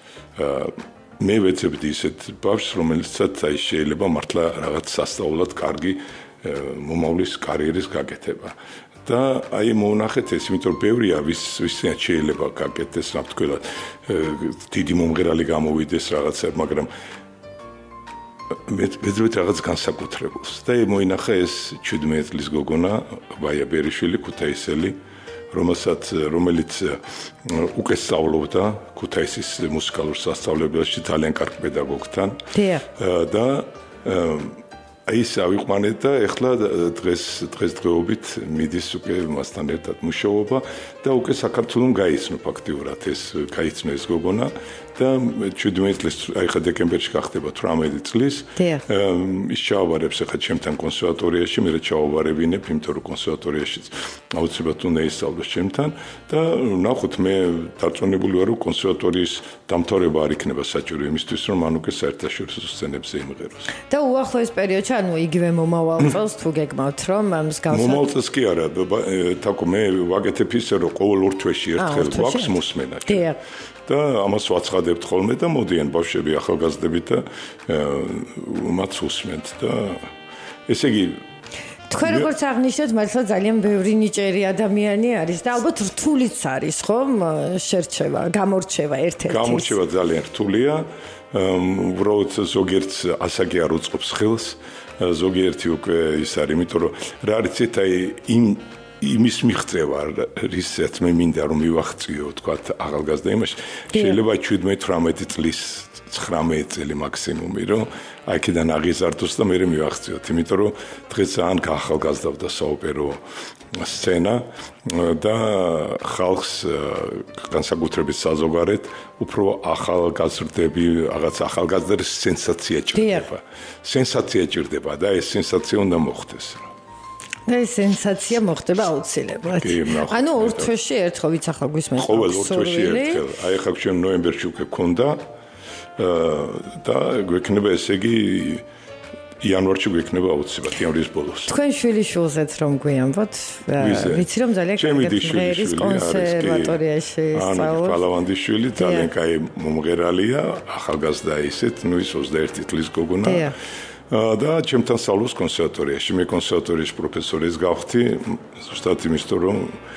მე ვეცებდი ისეთ ბავშვს, რომელიცაც აი შეიძლება მართლა რაღაც სასწაულად კარგი მომავლის კარიერის გაკეთება. და აი მონახეთ ეს, იმიტომ რომ ბევრია ვის ვისენაც შეიძლება გაკეთდეს საფრთხელად დიდი მომღერალი გამოვიდეს რაღაცა, მაგრამ მე ვეძებთ რაღაც განსაკუთრებულს. და აი მოინახა ეს 17 წლის გოგონა, ვაია ბერიშვილი, ქუთაისელი, რომელსაც რომელიც უკვე სწავლობდა ქუთაისის მუსიკალურ სასწავლებელში ძალიან კარგ პედაგოგთან. და აი ეს ავიყვანეთ და ეხლა დღეს დღესდღეობით მიდის უკვე მასთან ერთად მუშაობა და უკვე საქართველოს გაიცნო ფაქტიურად ეს გაიცნო ეს გოგონა და 17 წლის აი ხა დეკემბერში გახდება 18 წლის. ის ჩაავარებს ახლა ჩემთან კონსერვატორიაში მე ჩაავარებინებ იმიტომ რომ კონსერვატორიაში აუცილებლად უნდა ისწავლოს ჩემთან. და ნახოთ მე დარწმუნებული ვარ რომ კონსერვატორიის დამთავრება არ იქნება საჭირო იმისთვის რომ მან უკვე საერთაშორისო სცენებზე იმღეროს. და უახლოეს პერიოდში ანუ იგივე მომავალ წელს თუ გეგმავთ რომ მსგავსად მომავალ წელს კი არა. თაკო მე ვაგეთებ ისე რომ ყოველ ორ თვეში ერთხელ გვაქვს მოსმენა და ამას ვაცხადებთ ხოლმე და მოდიან ბავშვები ახალგაზრდები და მათ უსმენთ და ესე იგი თქვენ როგორც აღნიშნეთ, მართლა ძალიან ბევრი ნიჭიერი ადამიანი არის და ალბათ რთულიც არის, ხომ? შერჩევა, გამორჩევა ერთ-ერთი. გამორჩევა ძალიან რთულია. უბრალოდ ზოგიერთ ასაკი არ უწყობს ხელს. ზოგიერთი უკვე ის არის, იმიტომ რომ რა არის ეს აი იმ იმის მიღწევა რისაც მე მინდა რომ მივახციო თქვა ახალგაზრდა იმაში. შეიძლება 17-18 წლის 19 წელი მაქსიმუმი რომ აიქიდან აღიზარდოს და მე მივახციოთ იმიტომ რომ დღეს ძალიან გაახალგაზრდა საოპერო სცენა და ხალხს განსაკუთრებით საზოგადოებრივ უფრო ახალგაზრდები რაღაც ახალგაზრდების სენსაცია ჭირდება. სენსაცია ჭირდება და ეს სენსაცია უნდა მოხდეს და ეს სენსაცია მოხდება აუცილებლად. ანუ ორ თვეში ერთხელ ვიც ახლა გვისმენთ. ყოველ ორ თვეში ერთხელ. აი ახლა ჩვენ ნოემბერში უკვე ქონდა და გვექნება ესე იგი იანვარში გვექნება აუცილებლად იანვრის ბოლოს. თქვენ შვილი შულზეც რომ გვიამბოთ, ვიცი რომ ძალიან კარგი ფრერის კონსერვატორიაში სწავლობს. ანუ პალავანდის შვილი ძალიან კაი მომღერალია, ახალგაზრდა ისეთ, ну ის 21 წლის გოგონა. და ჩემთან სწავლობს კონსერვატორიაში. მე კონსერვატორიის პროფესორის გავხდი, ზუსტად იმისთვის რომ